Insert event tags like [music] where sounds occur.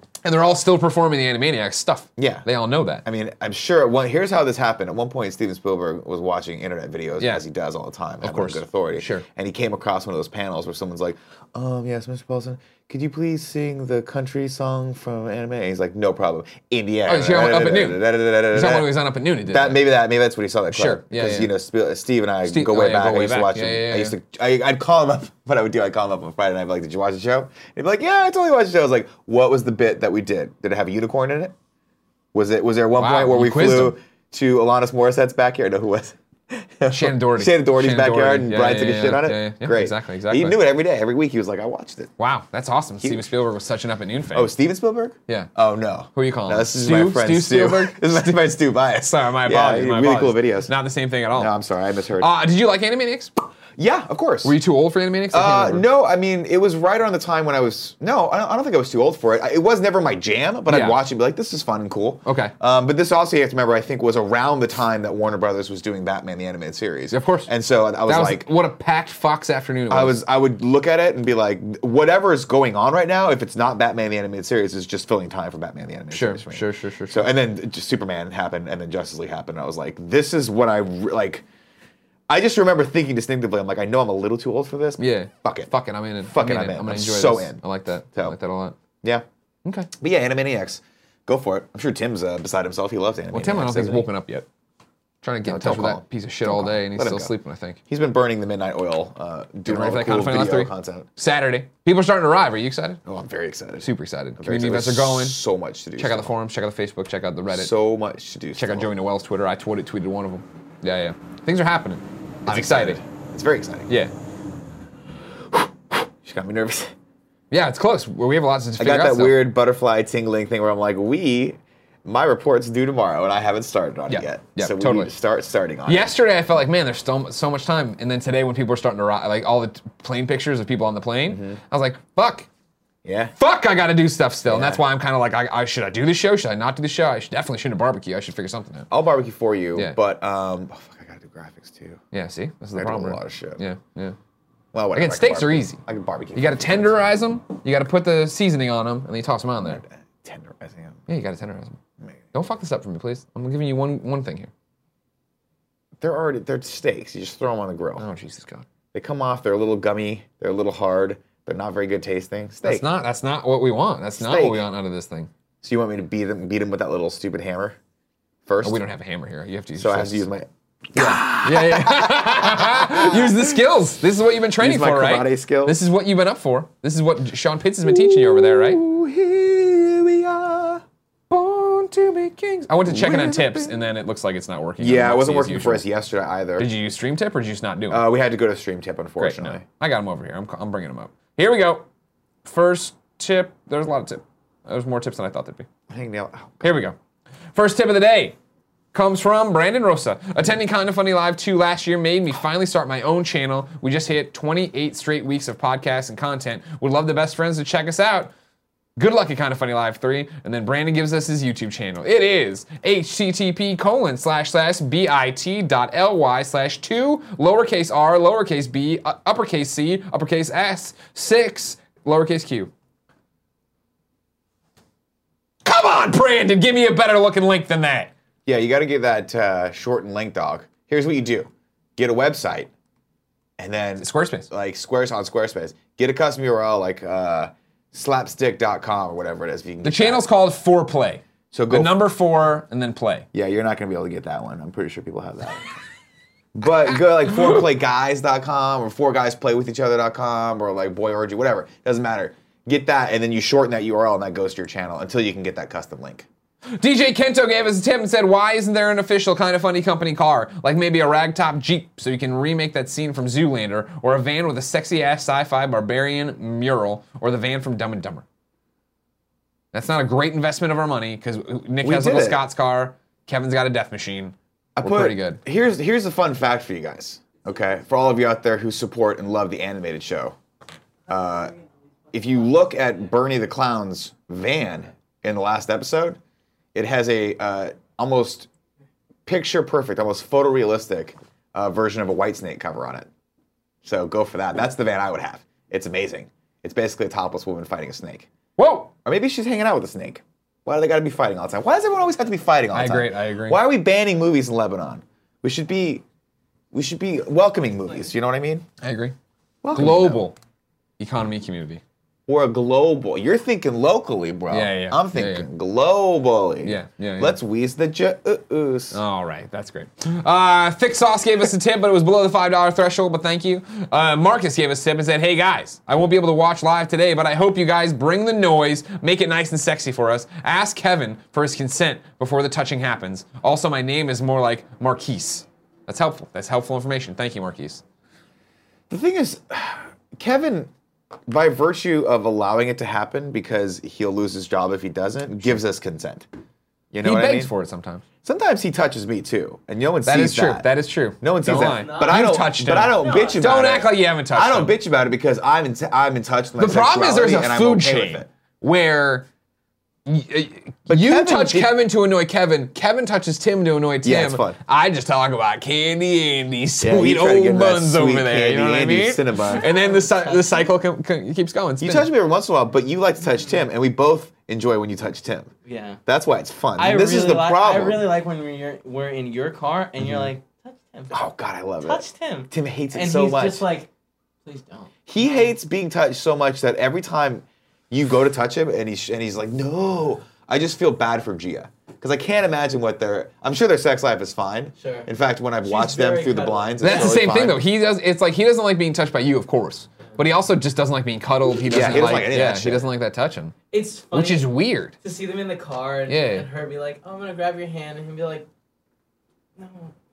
And they're all still performing the Animaniacs stuff. Yeah. they all know that. I mean, I'm sure. Well, here's how this happened. At one point, Steven Spielberg was watching internet videos, Yeah. as he does all the time, of course. good authority. Sure. And he came across one of those panels where someone's like, "Um, yes, Mr. Paulson, could you please sing the country song from anime?" And he's like, "No problem, Indiana." Oh, so you're up at noon. Someone who noon. was on up at noon. He did That maybe that maybe that's what he saw that clip. Sure. Yeah, Because yeah. you know Sp- Steve and I Steve- go oh, way yeah, back. go I way used back. to watch Yeah, him. yeah, I used to. I, I'd call him up. [laughs] What I would do, I'd call him up on Friday night. I'd be like, "Did you watch the show?" And he'd be like, "Yeah, I totally watched the show." I was like, "What was the bit that we did? Did it have a unicorn in it? Was it? Was there one Wow, point where you we quizzed flew him. to Alanis Morissette's backyard? [laughs] No, who was?" it? Shannon Doherty. Shannon Doherty's Shannon backyard, Doherty. and Yeah, Brian yeah, took a yeah, shit on it. yeah, yeah, yeah. Great, Exactly, exactly. He knew it every day, every week. He was like, "I watched it." Wow, that's awesome. Steven Spielberg was such an up at noon fan. Oh, Steven Spielberg? Yeah. Oh no. Who are you calling? No, this is Stu? my friend Stu Stu. Spielberg? [laughs] this is my friend Stu Bias. Sorry, my Yeah, apologies. my really cool apologies. videos. Not the same thing at all. No, I'm sorry, I misheard. Uh, did you like Animaniacs? Yeah, of course. Uh, Were you too old for Animaniacs? I can't Uh, remember. no, I mean it was right around the time when I was no, I don't, I don't think I was too old for it. I- It was never my jam, but Yeah. I'd watch it and be like, "This is fun and cool." Okay. Um, but this also you have to remember, I think was around the time that Warner Brothers was doing Batman the Animated Series. Of course. And so I was, That was like, what a packed Fox afternoon it was. I was I would look at it and be like, whatever is going on right now, if it's not Batman the Animated Series, is just filling time for Batman the Animated Sure, Series. for me. sure, sure, sure, So and then just Superman happened, and then Justice League happened. And I was like, this is what I re- like. I just remember thinking distinctively, I'm like, I know I'm a little too old for this. but yeah. Fuck it. Fuck it. I'm in. it. Fuck it, I'm, I'm in. gonna I'm enjoy so this. in. I like that. I So- like that a lot. Yeah. Okay. But yeah, Animaniacs. Go for it. I'm sure Tim's uh, beside himself. He loves Animaniacs. Well, Tim, I don't think he's doesn't he? woken up yet. Trying to get don't in touch with call him. that piece of shit Don't all call day, him. and he's Let him still go. sleeping. I think. He's been burning the midnight oil, uh, doing ready all for the that cool Confined Last video Three? content. Saturday. People are starting to arrive. Are you excited? Oh, I'm very excited. Super excited. Very Community events excited. are going. So much to do. Check out the still. forums. Check out the Facebook. Check out the Reddit. So much to do. check out Joey Noel's Twitter. I tweeted tweeted one of them. Yeah, yeah. Things are happening. It's exciting. It's very exciting. Yeah. She got me [laughs] nervous. Yeah, it's close. We we have a lot to I figure got out. that still. weird butterfly tingling thing where I'm like, we, my report's due tomorrow and I haven't started on Yeah, it yet. yeah, so we totally. need to start starting on it. Yesterday, I felt like, man, there's so, so much time. And then today, when people are starting to arrive, like all the t- plane pictures of people on the plane, Mm-hmm. I was like, fuck, Yeah. fuck, I got to do stuff still. And that's Yeah. why I'm kind of like, I, I should I do the show? Should I not do the show? I should, definitely shouldn't barbecue. I should figure something out. I'll barbecue for you, Yeah. but um, oh, fuck, I gotta do graphics too. Yeah, see, this is the I do a problem. right? lot of shit. Yeah, yeah. Well, whatever. I Again, can steaks are barbecue. easy. I can barbecue. You got to tenderize them. You got to put the seasoning on them, and then you toss them on there. tenderizing them. Yeah, you got to tenderize them. Don't fuck this up for me, please. I'm giving you one one thing here. They're already they're steaks. You just throw them on the grill. Oh Jesus God. They come off. They're a little gummy. They're a little hard. They're not very good tasting. Steak. That's not that's not what we want. That's not what Steak. we want out of this thing. so you want me to beat them beat them with that little stupid hammer first? Oh, we don't have a hammer here. You have to use. so your I have to fists. use my Yeah, yeah. [laughs] Use the skills. This is what you've been training Use my for, right? karate skills. This is what you've been up for. This is what Sean Pitts has been teaching you over there, right? Ooh, here we are. Born to be kings. I went to check it on We're tips, and then it looks like it's not working. Yeah, Unboxing it wasn't as working for usual. us yesterday either. Did you use Stream Tip or did you just not do it? Uh, we had to go to stream tip, Great, no. unfortunately. I got him over here. I'm, I'm bringing him up. Here we go. First tip. There's a lot of tip. There's more tips than I thought there'd be. I think now, oh, Here we go. First tip of the day comes from Brandon Rosa. Attending Kind of Funny Live 2 last year made me finally start my own channel. We just hit 28 straight weeks of podcasts and content. Would love the best friends to check us out. Good luck at Kind of Funny Live 3. And then Brandon gives us his YouTube channel. It is http colon slash slash bit.ly slash 2 lowercase r lowercase b uh, uppercase c uppercase s 6 lowercase q. Come on, Brandon, give me a better looking link than that. yeah, you got to give that uh, short and link dog. Here's what you do: get a website, and then Squarespace. like Squares on Squarespace, get a custom URL like uh, slapstick.com or whatever it is. If you can The channel's called Foreplay. So The go- number four and then play. Yeah, you're not gonna be able to get that one. I'm pretty sure people have that. but go to, like fourplayguys.com or fourguysplaywithicheother.com or like boy orgy, whatever. Doesn't matter. Get that, and then you shorten that URL, and that goes to your channel until you can get that custom link. DJ Kento gave us a tip and said, Why isn't there an official kind of funny company car? Like maybe a ragtop Jeep, so you can remake that scene from Zoolander, or a van with a sexy ass sci fi barbarian mural, or the van from Dumb and Dumber. That's not a great investment of our money because Nick We has did Little it. Scott's car, Kevin's got a death machine. We're Put- pretty good. Here's here's a fun fact for you guys. Okay, for all of you out there who support and love the animated show, uh, if you look at Bernie the Clown's van in the last episode, it has a uh, almost picture perfect, almost photorealistic uh, version of a White Snake cover on it. So go for that. That's the van I would have. It's amazing. It's basically a topless woman fighting a snake, Whoa! or maybe she's hanging out with a snake. Why do they got to be fighting all the time? Why does everyone always have to be fighting all the I time? agree, I agree. Why are we banning movies in Lebanon? We should be, we should be welcoming movies. You know what I mean? I agree. Welcoming them. Global economy community. We're global. You're thinking locally, bro. Yeah, yeah, I'm yeah, yeah. thinking globally. Yeah, yeah, Oh. yeah. Let's wheeze the juice. All right, that's great. Uh, Thick Sauce gave us a tip, but it was below the $5 threshold, but thank you. Uh, Marcus gave us a tip and said, Hey guys, I won't be able to watch live today, but I hope you guys bring the noise, make it nice and sexy for us. Ask Kevin for his consent before the touching happens. Also, my name is more like Marquise. That's helpful. That's helpful information. Thank you, Marquise. The thing is, Kevin, by virtue of allowing it to happen, because he'll lose his job if he doesn't, gives us consent. You know he what begs I mean? for it sometimes. Sometimes he touches me too, and no one That sees is true. that. That is true. No one sees Don't that. lie. But I You've don't. touched but him. I don't No, bitch about Don't it. act like you haven't touched I don't him. bitch about it because I'm in. T- I'm in touch with my The problem is there's sexuality and a I'm food okay with chain it. where y- y- you Kevin touch did- Kevin to annoy Kevin. Kevin touches Tim to annoy Tim. Yeah, it's fun. I just talk about candy Andy, Yeah, you sweet try to get that old buns sweet over there. You Candy know what I Andy mean? Cinnabon. And then the, cy- the cycle com- com- keeps going. You spinning. touch me every once in a while, but you like to touch Tim, and we both enjoy when you touch Tim. Yeah. That's why it's fun. I this really is the like, problem. I really like when we're, we're in your car and you're like, touch Tim. oh God, I love touch it. Tim. Tim hates it and so he's much. just like, please don't. he hates being touched so much that every time you go to touch him, and he's and he's like, no. I just feel bad for Gia because I can't imagine what their. I'm sure their sex life is fine. Sure. In fact, when I've watched them very through the cuddly. blinds, it's That's the totally same fine. thing though. He does. It's like he doesn't like being touched by you, of course, but he also just doesn't like being cuddled. He doesn't, he doesn't like like. any of yeah, that he shit. doesn't like that touching, It's funny which is weird. to see them in the car and, Yeah. and her be like, oh, I'm going to grab your hand and him be like, no.